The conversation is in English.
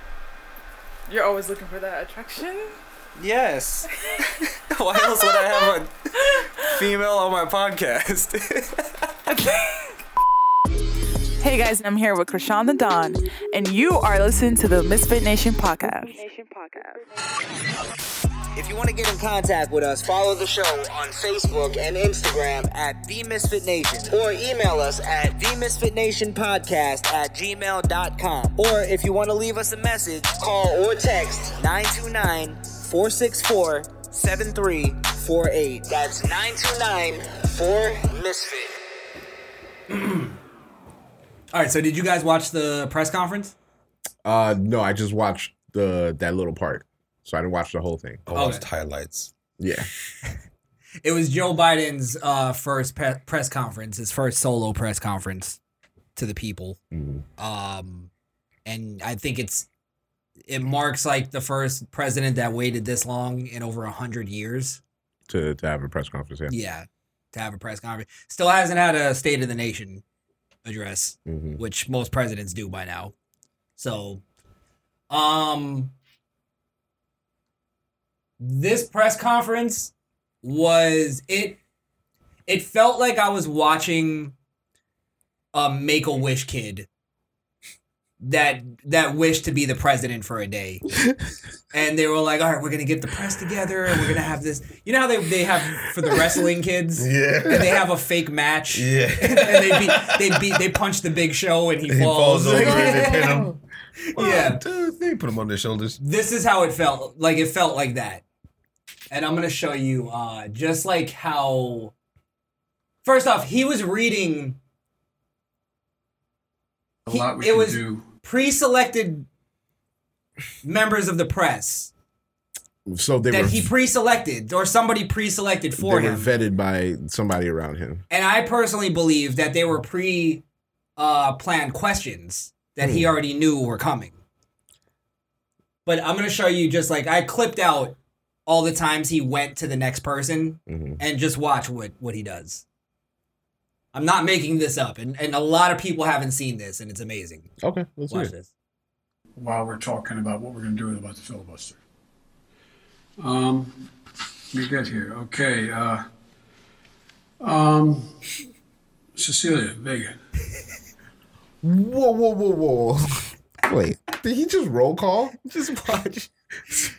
You're always looking for that attraction. Yes. Why else would I have a female on my podcast? Hey guys, I'm here with Krishan the Don, and you are listening to the Misfit Nation podcast. If you want to get in contact with us, follow the show on Facebook and Instagram at The Misfit Nation or email us at TheMisfitNationPodcast at gmail.com. Or if you want to leave us a message, call or text 929 464 7348. That's 929 4 Misfit. All right. So, did you guys watch the press conference? Uh, no, I just watched the that little part, so I didn't watch the whole thing. I watched Okay. highlights. Yeah, It was Joe Biden's uh, first pe- press conference, his first solo press conference to the people. Mhm. Um, and I think it's it marks like the first president that waited this long in over a hundred years. to to have a press conference. Yeah. Yeah, to have a press conference. Still hasn't had a State of the Nation address, Mm-hmm. which most presidents do by now. So, um, this press conference was it. It felt like I was watching a Make a Wish kid that that wished to be the president for a day, and they were like, "All right, we're gonna get the press together, and we're gonna have this." You know how they they have for the wrestling kids, Yeah. And they have a fake match, Yeah. and they beat they beat they punch the big show, and he, He falls over and they pin him. yeah, dude, they put him on their shoulders. this is how it felt like it felt like that and i'm gonna show you uh just like how first off he was reading A he- lot we it can was do. pre-selected members of the press So they that were he pre-selected or somebody pre-selected for they were him vetted by somebody around him. and i personally believe that they were pre uh planned questions that he Hmm. already knew were coming but i'm gonna show you just like i clipped out all the times he went to the next person Hmm. and just watch what what he does. I'm not making this up, and, and a lot of people haven't seen this, and it's amazing. Okay, Watch this. While we're talking about what we're going to do about the filibuster. Um, we get here. Okay. Uh, um, Cecilia Vega. Whoa, whoa, whoa, whoa! Wait, did he just roll call? Just watch.